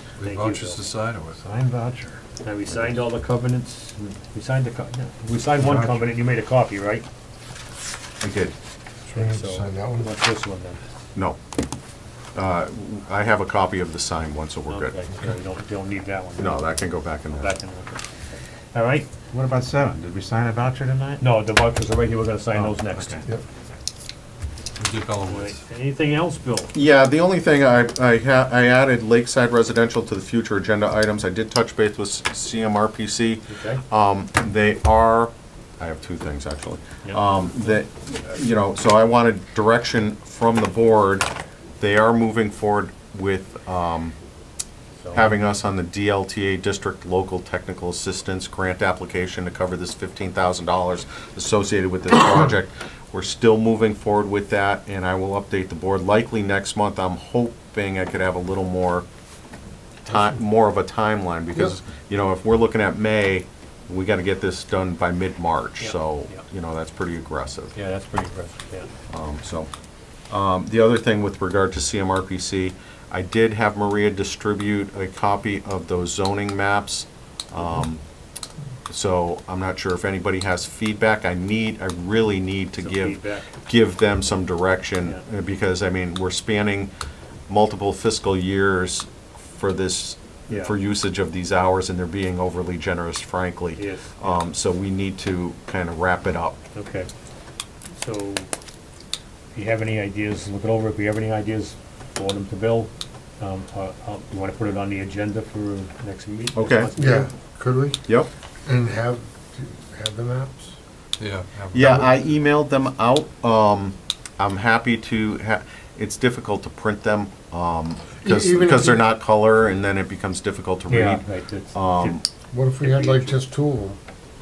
We Thank you, vouchers to Bill. sign or what? Signed voucher. And we signed all the covenants, we signed the, co- no, we signed one Voucher. covenant, you made a copy, right? I did. So we need to So- sign that one. What's this one then? No. Uh, I have a copy of the signed one, so we're good. Okay, so We don't, don't need that one. No, that can go back in there. Back and look. All right, What about seven? Did we sign a voucher tonight? no, the vouchers are right here, we're gonna sign those next. okay. Oh, Yep. We did Bella All Woods. right, Anything else, Bill? Yeah, the only thing I, I ha, I added Lakeside Residential to the future agenda items. I did touch base with CMRPC. Okay. Um, they are, I have two things actually. Yeah. Um, that, you know, so I wanted direction from the board. They are moving forward with, um, So- having us on the DLTA District Local Technical Assistance Grant application to cover this fifteen thousand dollars associated with this project. We're still moving forward with that, and I will update the board likely next month. I'm hoping I could have a little more time, more of a timeline, because, you know, if we're looking at May, we gotta get this done by mid-March, Yeah, so, yeah. you know, that's pretty aggressive. Yeah, that's pretty impressive, yeah. Um, So, um, the other thing with regard to CMRPC, I did have Maria distribute a copy of those zoning maps. Um, So I'm not sure if anybody has feedback. I need, I really need to Some give, feedback. give them some direction. Yeah. uh, Because, I mean, we're spanning multiple fiscal years for this, Yeah. for usage of these hours, and they're being overly generous, frankly. Yes. Um, So we need to kind of wrap it up. Okay. So, if you have any ideas, look it over, if you have any ideas, forward them to Bill. Um, uh, uh, you wanna put it on the agenda for next meeting? Okay. Yeah, could we? Yep. And have, have the maps? Yeah. have- Yeah, I emailed them out. Um, I'm happy to ha, it's difficult to print them, um, because, E- even if because they're you- not color and then it becomes difficult to Yeah, read. right, that's, Um, What if we had like just two of them?